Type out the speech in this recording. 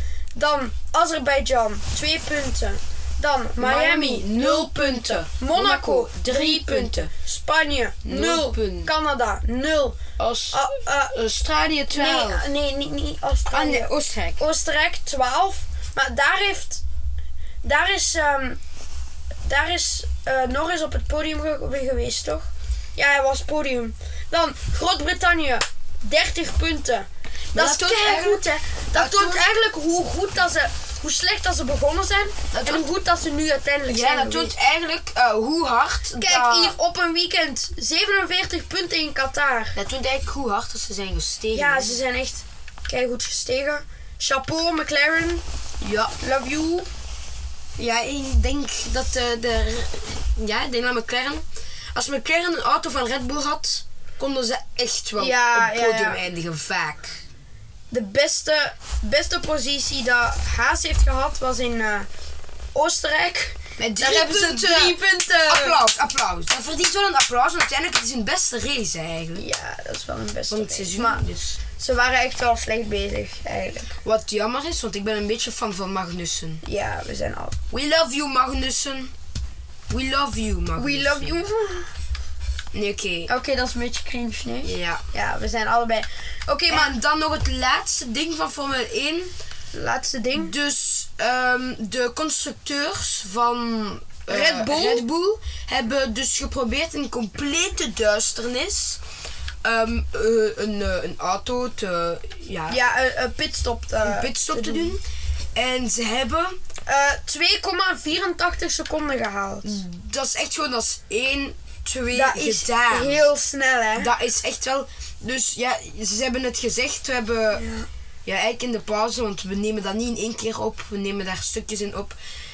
Dan Azerbeidzjan 2 punten. Dan Miami 0 punten. Monaco 3 punten. Spanje Nul 0 punten. Canada 0. Als Ah, eh, Australië 12. nee, eh, nee, niet, niet Ah, Australië. nee, Oostenrijk. Oostenrijk 12. Maar daar heeft. Daar is. ehm, daar is eh, nog eens op het podium ge- weer geweest, toch? Ja, hij was podium. Dan Groot-Brittannië, 30 punten. Dat, dat is toont goed, hè? Dat dat toont toont- eigenlijk hoe goed dat ze. Hoe slecht dat ze begonnen zijn. Dat en toont- hoe goed dat ze nu uiteindelijk zijn. Ja, dat geweest. toont eigenlijk eh, hoe hard. Kijk dat- hier op een weekend. 47 punten in Qatar. Dat toont eigenlijk hoe hard dat ze zijn gestegen. Ja, ze zijn echt goed gestegen. Chapeau, McLaren. ja. Love you. Ja, ik denk dat eh, de. Ja, ik denk dat McLaren. Als McLaren een auto van Red Bull had, konden ze echt wel Ja, op ja, het podium ja. eindigen, vaak. de beste, beste positie dat Haas heeft gehad was in eh, Oostenrijk. Met Daar hebben ze drie eh, punten. Applaus, applaus. Dat verdient wel een applaus, want uiteindelijk is het hun beste race eigenlijk. Ja, dat is wel een beste. Van het race. seizoen. Maar Dus. ze waren echt wel slecht bezig eigenlijk. Wat jammer is, want ik ben een beetje fan van Magnussen. Ja, we zijn al. We love you, Magnussen. We love you, Magnussen. We love you. Nee, oké. Oké, dat is een beetje cringe, nee? Ja. Ja, we zijn allebei. Oké, maar En dan nog het laatste ding van Formule 1. laatste ding. Dus ehm, de constructeurs van eh, Red Bull? Red Bull hebben dus geprobeerd in complete duisternis ehm, eh, een, eh, een auto te, ja, Ja, eh eh, pitstop. eh, een pitstop te, doen. En ze hebben, eh, 2,84 seconden gehaald. dat is echt gewoon als 1, 2 Dat is gedaan. heel snel, hè? Dat is echt wel, dus ja, ze hebben het gezegd, we hebben, ja. eigenlijk in de pauze, want we nemen dat niet in één keer op, we nemen daar stukjes in op.